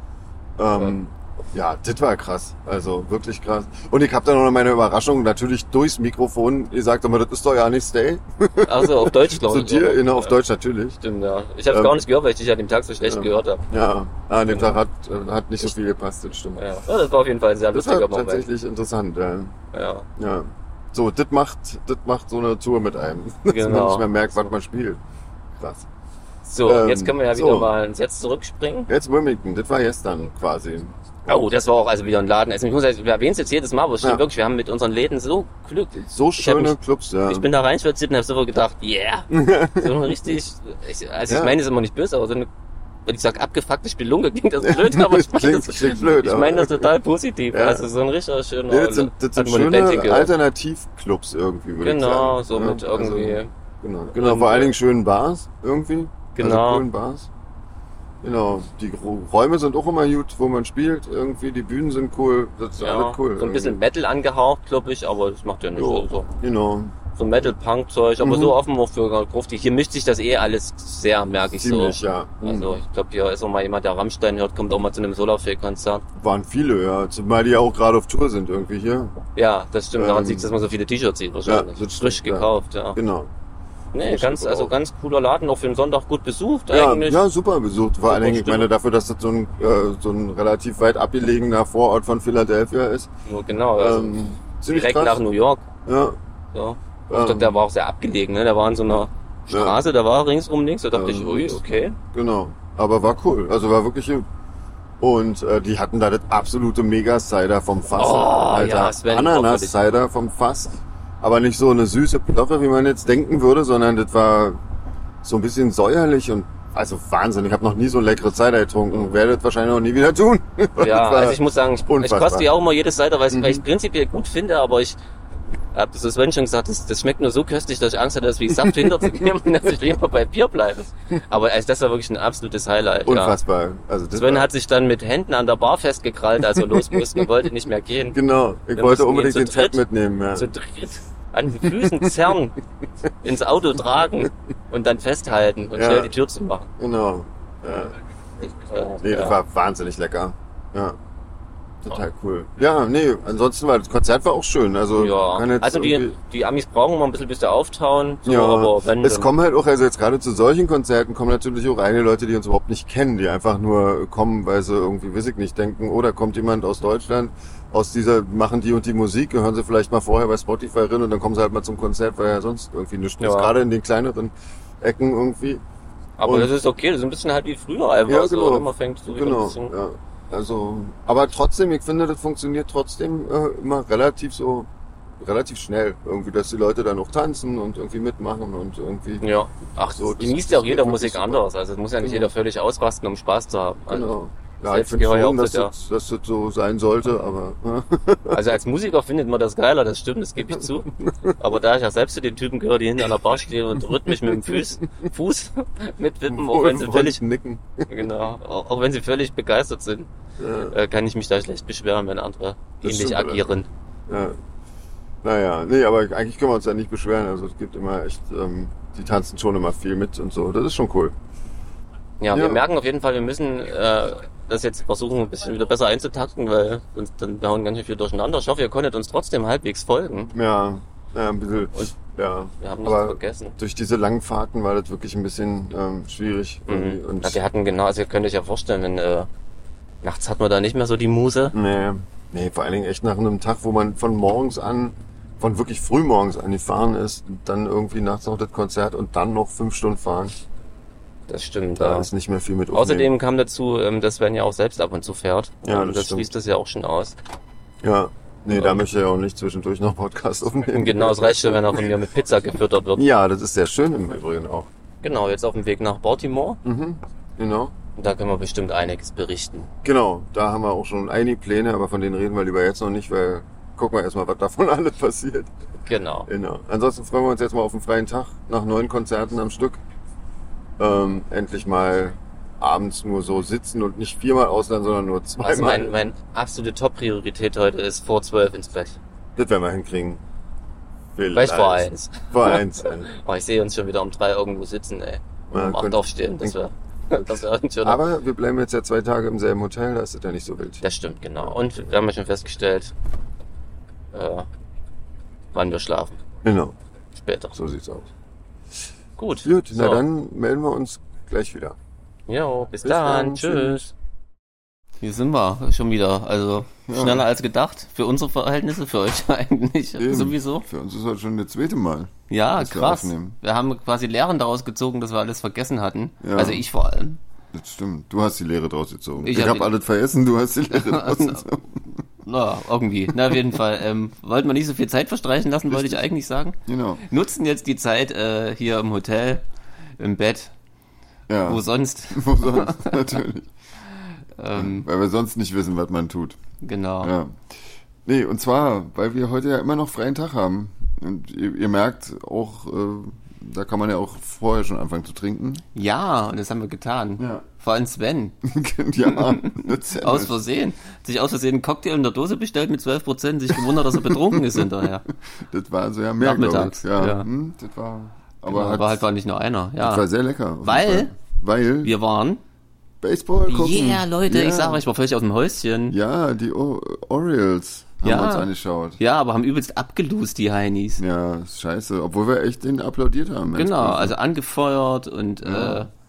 Ja. Ähm, ja, das war krass. Also wirklich krass. Und ich habe dann noch meine Überraschung natürlich durchs Mikrofon gesagt, aber das ist doch ja nicht Stay. Also auf Deutsch, glaube Zu ich. dir, oder? genau, auf Deutsch natürlich. Stimmt, ja. Ich habe es Ähm, gar nicht gehört, weil ich dich an dem Tag so schlecht ja. gehört habe. Ja, an dem Tag hat, äh, hat nicht so viel gepasst, das stimmt. Ja. ja, das war auf jeden Fall ein sehr Das war lustiger Moment. tatsächlich interessant, ja. Ja. Ja. So, das macht, das macht so eine Tour mit einem. Dass man Genau. nicht mehr merkt, was man spielt. Krass. So, Ähm, jetzt können wir ja so. wieder mal ins Jetzt zurückspringen. Jetzt Wilmington, das war gestern quasi. Oh, das war auch also wieder ein Laden. Also ich muss sagen, wir erwähnen es jetzt jedes Mal, aber es stimmt Ja. wirklich, wir haben mit unseren Läden so Glück. So Ich hab schöne mich- Clubs, ja. Ich bin da reinspaziert und habe sofort gedacht, yeah. so ein richtig, ich, also Ja. ich meine, das ist immer nicht böse, aber so eine, wenn ich sage abgefuckte Spelunke, klingt das blöd, aber ich meine Klingt- das, klingt blöd, ich aber- meine das total positiv. Ja. Also so ein richtiger schöner, Nee, das sind, das sind hat man eine Band schöne gehört. Alternativclubs irgendwie, würde Genau, ich so sagen. also, mit irgendwie. ähm, genau, genau, vor allen Dingen schönen Bars irgendwie. Genau. Also coolen Bars. Genau, die Gro- Räume sind auch immer gut, wo man spielt irgendwie. Die Bühnen sind cool, das ist ja, alles cool. so ein bisschen Metal angehaucht, glaube ich, aber das macht ja nicht Jo. so. So, irgendwie. Genau, so Metal-Punk-Zeug, aber Mhm. so offen auch für Grufti. Hier mischt sich das eh alles sehr, merke ich ziemlich, so. ja. Mhm. Also ich glaube, hier ist auch mal jemand, der Rammstein hört, kommt auch mal zu einem Solarfake-Konzert. Waren viele, ja. Zumal die ja auch gerade auf Tour sind irgendwie hier. Ja, das stimmt. Daran Ähm, sieht dass man so viele T-Shirts sieht wahrscheinlich. das stimmt, Frisch ja. gekauft, ja. Genau. Nee, Das ganz, stimmt also auch. ganz cooler Laden, auch für den Sonntag gut besucht Ja, eigentlich. ja, super besucht. Vor allen Dingen, ich Stimmung. meine, dafür, dass das so ein, äh, so ein relativ weit abgelegener Vorort von Philadelphia ist. So, genau, also Ähm, ziemlich direkt nach krass. New York. Ja, So. Ähm, Und der war auch sehr abgelegen, ne? Da war in so einer Straße, da war ringsrum nichts. Da dachte Ähm, ich, ui, okay. genau. Aber war cool. Also war wirklich. Und äh, die hatten da das absolute Mega-Cider vom Fass. Oh, Alter. ja, Sven, Ananas-Cider vom Fass. Aber nicht so eine süße Plörre, wie man jetzt denken würde, sondern das war so ein bisschen säuerlich und also Wahnsinn. Ich habe noch nie so leckere Cider getrunken. Werde das wahrscheinlich auch nie wieder tun. Ja, Das war- also ich muss sagen, ich, ich unfassbar. Mhm. koste ja auch immer jedes Cider, weil ich, weil ich prinzipiell gut finde, aber ich hab das Sven schon gesagt, das, das schmeckt nur so köstlich, dass ich Angst hatte, dass wie Saft hinterzugeben und dass ich lieber bei Bier bleibe. Aber also, das war wirklich ein absolutes Highlight. Ja. Unfassbar. Also das Sven war- hat sich dann mit Händen an der Bar festgekrallt, als er los musste und wollte nicht mehr gehen. Genau, ich Wir wollte mussten unbedingt ihn den zu Tab dritt- mitnehmen. Ja. Zu dritt an den Füßen zerren, ins Auto tragen und dann festhalten und Ja. schnell die Tür zu machen. Genau. Ja. Nee, Äh, das ja. war wahnsinnig lecker. Ja. Total cool. Ja, nee, ansonsten war das Konzert war auch schön. Also, ja. kann jetzt also die, irgendwie- die Amis brauchen immer ein bisschen, bis der auftauen. So, ja, aber wenn es dann- kommen halt auch, also jetzt gerade zu solchen Konzerten kommen natürlich auch einige Leute, die uns überhaupt nicht kennen, die einfach nur kommen, weil sie irgendwie, weiß ich nicht, denken, oh, da kommt jemand aus Deutschland, aus dieser, machen die und die Musik, hören sie vielleicht mal vorher bei Spotify rein und dann kommen sie halt mal zum Konzert, weil ja sonst irgendwie nichts Ja. ist, gerade in den kleineren Ecken irgendwie. Aber das ist okay, das ist ein bisschen halt wie früher einfach. Ja, So, genau. immer fängt so wieder ein Genau, bisschen. ja. Also, aber trotzdem, ich finde, das funktioniert trotzdem äh, immer relativ so, relativ schnell irgendwie, dass die Leute dann auch tanzen und irgendwie mitmachen und irgendwie. Ja. Ach, So, so, das- genießt das ja auch geht jeder wirklich Musik super. anders. Also es muss ja nicht Genau. jeder völlig ausrasten, um Spaß zu haben. Also, Genau. Ja, ich Selbst finde geheuer schon, dass, Auftritt, ja. das, dass das so sein sollte, aber ja. also als Musiker findet man das geiler, das stimmt, das gebe ich zu. Aber da ich ja selbst zu den Typen gehöre, die hinter einer Bar stehen und rhythmisch mit dem Fuß, Fuß mitwippen, auch wenn sie völlig nicken. Genau, auch auch wenn sie völlig begeistert sind, äh, kann ich mich da schlecht beschweren, wenn andere Das ähnlich stimmt, oder? agieren. Ja. Naja, nee, aber eigentlich können wir uns da nicht beschweren. Also es gibt immer echt, ähm, die tanzen schon immer viel mit und so. Das ist schon cool. Ja, wir Ja. merken auf jeden Fall, wir müssen äh, das jetzt versuchen, ein bisschen wieder besser einzutakten, weil sonst dann wir hauen ganz schön viel durcheinander. Ich hoffe, ihr konntet uns trotzdem halbwegs folgen. Ja, ja ein bisschen. Und ja. wir haben nichts aber vergessen. durch diese langen Fahrten war das wirklich ein bisschen ähm, schwierig. irgendwie. Mhm. Und Ja, wir hatten genau, also ihr könnt euch ja vorstellen, wenn äh, nachts hat man da nicht mehr so die Muse. nee, nee, vor allen Dingen echt nach einem Tag, wo man von morgens an, von wirklich frühmorgens an gefahren ist, dann irgendwie nachts noch das Konzert und dann noch fünf Stunden fahren. Das stimmt. Da ja. ist nicht mehr viel mit Außerdem kam dazu, ähm, dass Sven ja auch selbst ab und zu fährt. Ja, Ähm, das das stimmt. schließt das ja auch schon aus. Ja, nee, da möchte ich auch nicht zwischendurch noch Podcast aufnehmen. Genau, es reicht schon, wenn er von mir mit Pizza gefüttert wird. Ja, das ist sehr schön im Übrigen auch. Genau, jetzt auf dem Weg nach Baltimore. Mhm, genau. Und Da können wir bestimmt einiges berichten. Genau, da haben wir auch schon einige Pläne, aber von denen reden wir lieber jetzt noch nicht, weil gucken wir erstmal, was davon alles passiert. Genau. Genau. Ansonsten freuen wir uns jetzt mal auf einen freien Tag nach neun Konzerten am Stück. Ähm, endlich mal abends nur so sitzen und nicht viermal ausland, sondern nur zweimal. Also mein, mein absolute Top-Priorität heute ist vor zwölf ins Bett. das werden wir hinkriegen. Vielleicht vor eins. Vor eins. ja. Oh, ich sehe uns schon wieder um drei irgendwo sitzen, ey. Und Ja, um acht könnte- aufstehen, das wäre das wär ein schöner. Aber wir bleiben jetzt ja zwei Tage im selben Hotel, da ist das ja nicht so wild. das stimmt, genau. Und wir haben ja schon festgestellt, äh, wann wir schlafen. Genau, Später. so sieht's aus. Gut. Gut, na So. dann melden wir uns gleich wieder. Jo, bis, Bis dann. dann, Tschüss. Hier sind wir schon wieder. Also schneller als gedacht. Für unsere Verhältnisse, für euch eigentlich. Eben. Sowieso. Für uns ist heute schon das zweite Mal. Ja, dass wir krass. aufnehmen. Wir haben quasi Lehren daraus gezogen, dass wir alles vergessen hatten. Ja. Also ich vor allem. Das stimmt. Du hast die Lehre draus gezogen. Ich Ich, hab habe die- Also, alles vergessen, du hast die Lehre draus gezogen. Na, irgendwie. Na, auf jeden Fall. Ähm, wollten wir nicht so viel Zeit verstreichen lassen, wollte ich eigentlich sagen. Genau. Nutzen jetzt die Zeit äh, hier im Hotel, im Bett, Ja. wo sonst. Wo sonst? Natürlich. Ähm, Weil wir sonst nicht wissen, was man tut. genau. Ja. Nee, und zwar, weil wir heute ja immer noch freien Tag haben. Und ihr, ihr merkt auch, äh, da kann man ja auch vorher schon anfangen zu trinken. Ja, und das haben wir getan. Ja. Vor allem Sven. ja, das ist Aus Versehen. Hat sich aus Versehen einen Cocktail in der Dose bestellt mit 12%, sich gewundert, dass er betrunken ist hinterher. Das war also ja mehr, glaube Nachmittags, ich. Ja. ja. Hm, das war, aber Aber hat, war halt war nicht nur einer. das war Ja. sehr lecker. auf Weil- jeden Fall. Weil Wir waren. Baseball gucken. Yeah, Leute, Ja. ich sag euch, ich war völlig aus dem Häuschen. Ja, Ja, die o Orioles haben Ja. wir uns angeschaut. aber haben übelst abgelust, die Heinis. Ja, ist scheiße. Obwohl wir echt den applaudiert haben. genau, also angefeuert und äh,